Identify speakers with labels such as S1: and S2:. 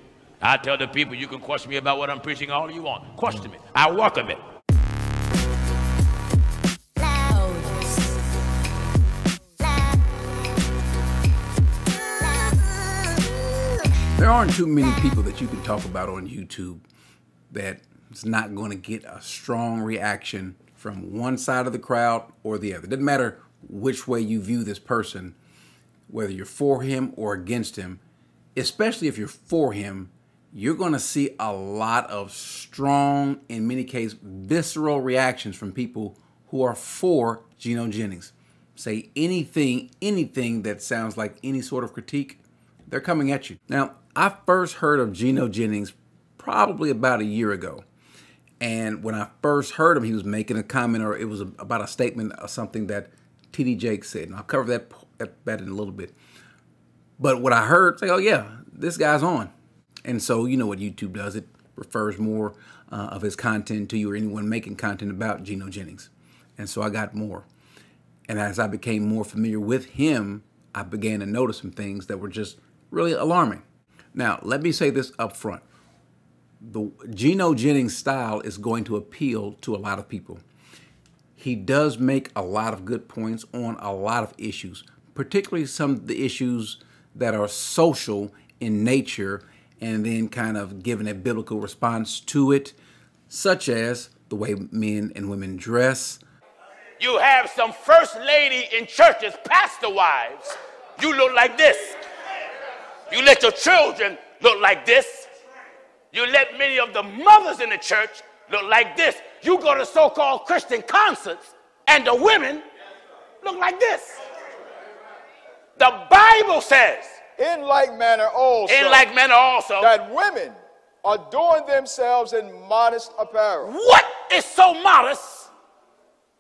S1: I tell the people, you can question me about what I'm preaching all you want. Question me. I welcome it.
S2: There aren't too many people that you can talk about on YouTube that is not going to get a strong reaction from one side of the crowd or the other. It doesn't matter which way you view this person, whether you're for him or against him, especially if you're for him, you're going to see a lot of strong, in many cases, visceral reactions from people who are for Gino Jennings. Say anything, anything that sounds like any sort of critique, they're coming at you. Now, I first heard of Gino Jennings probably about a year ago. And when I first heard him, he was making a comment or it was about a statement or something that TD Jake said. And I'll cover that, that in a little bit. But what I heard, say, oh yeah, this guy's on. And so you know what YouTube does. It refers more uh, of his content to you or anyone making content about Gino Jennings. And so I got more. And as I became more familiar with him, I began to notice some things that were just really alarming. Now, let me say this up front. The Gino Jennings style is going to appeal to a lot of people. He does make a lot of good points on a lot of issues, particularly some of the issues that are social in nature and then kind of giving a biblical response to it, such as the way men and women dress.
S1: You have some first lady in churches, pastor wives. You look like this. You let your children look like this. You let many of the mothers in the church look like this. You go to so called Christian concerts, and the women look like this. The Bible says,
S3: in like manner also,
S1: in like manner also,
S3: that women adorn themselves in modest apparel.
S1: What is so modest